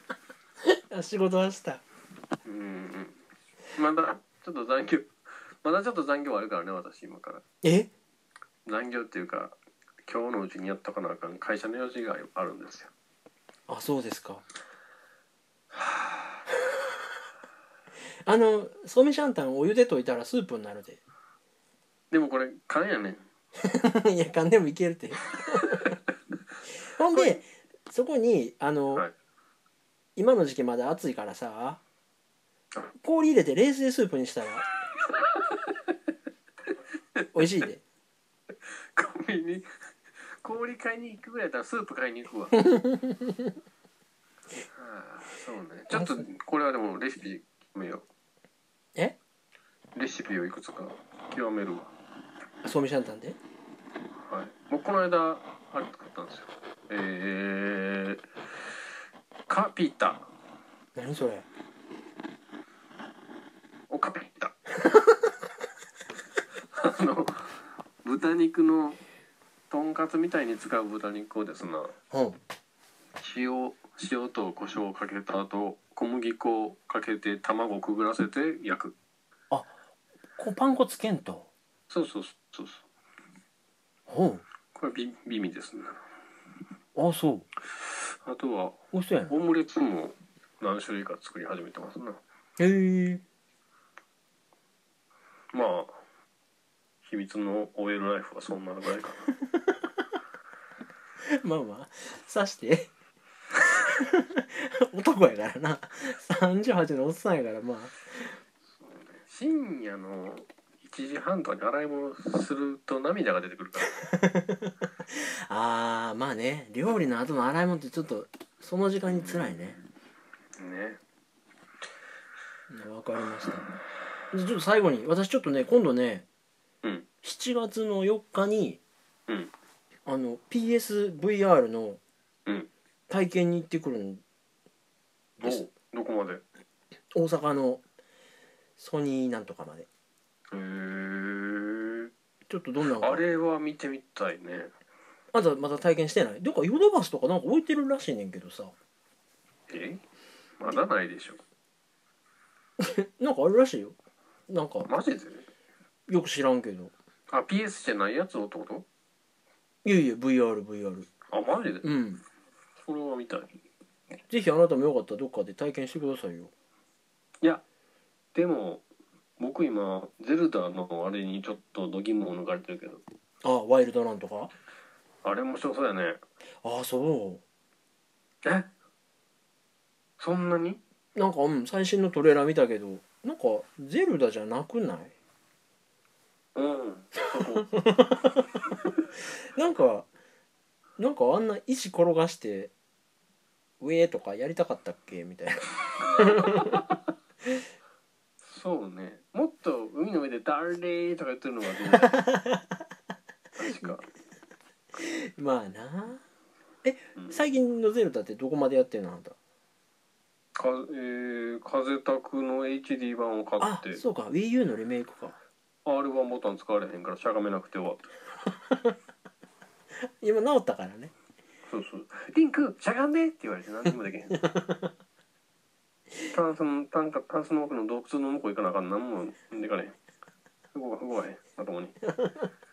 あ仕事はしたうんまだちょっと残業まだちょっと残業あるからね私今からえ残業っていうか今日のうちにやっとかなあかん会社の用事があるんですよあそうですかあのそうめんシャンタンお湯で溶いたらスープになるででもこれ勘やねん いやかんでもいけるって ほんでそこにあの、はい今の時期まだ暑いからさあ氷入れて冷製スープに したら美味しいでコンビニ氷買いに行くぐらいだったらスープ買いに行くわはあそうねちょっとこれはでもレシピ決めようえレシピをいくつか極めるわあそうめんシャンタンではい僕この間あれ作ったんですよえー、カピタ何それおカピタ あの豚肉のとんかつみたいに使う豚肉をですねうん塩塩と胡椒をかけた後小麦粉をかけて卵をくぐらせて焼くこパン粉つけんとそうそうそうそううんこれビビミですねあそうあとは美味しそうやオムレツも何種類か作り始めてますねへえまあ秘密の OL ライフはそんなぐらいかなまあまあ刺して 男やからな38のおっさんやからまあ深夜の1時半とかに洗い物すると涙が出てくるからあーまあね料理の後の洗い物ってちょっとその時間に辛いねねわかりましたじゃあちょっと最後に私ちょっとね今度ねうん7月の4日にうんあの PSVR のうん体験に行ってくるんどですどこまでへ大阪のソニーなんとかまでえちょっとどんなのかあれは見てみたいねあんたまだ体験してないどっかヨドバシとかなんか置いてるらしいねんけどさえまだないでしょなんかあるらしいよなんかマジでよく知らんけどあ PS じゃないやつをってこといやいや VRVR あマジでうんそれは見たいぜひあなたもよかったらどっかで体験してくださいよいやでも僕今ゼルダのあれにちょっと度肝を抜かれてるけどあワイルドなんとかあれ面白そうやねああそえそんなにうなんかうん最新のトレーラー見たけどなんかゼルダじゃなくないうん そこなんかなんかあんな石転がして「ウェー」とかやりたかったっけみたいな そうねもっと海の上で「誰ー」とか言ってるのがどうだ確か、まうあなん、か最近のゼルダってどこまでやってんのあんたえー、風拓の HD 版を買っあてそうか WiiU のリメイクか R1 ボタン使われへんからしゃがめなくて終わった今治ったからねそうそう「リンクしゃがんで!」って言われて何にもできへ んタンスのタンタンスの奥の洞窟の向こう行かなあかん何もでかれへん動か動かへんまともに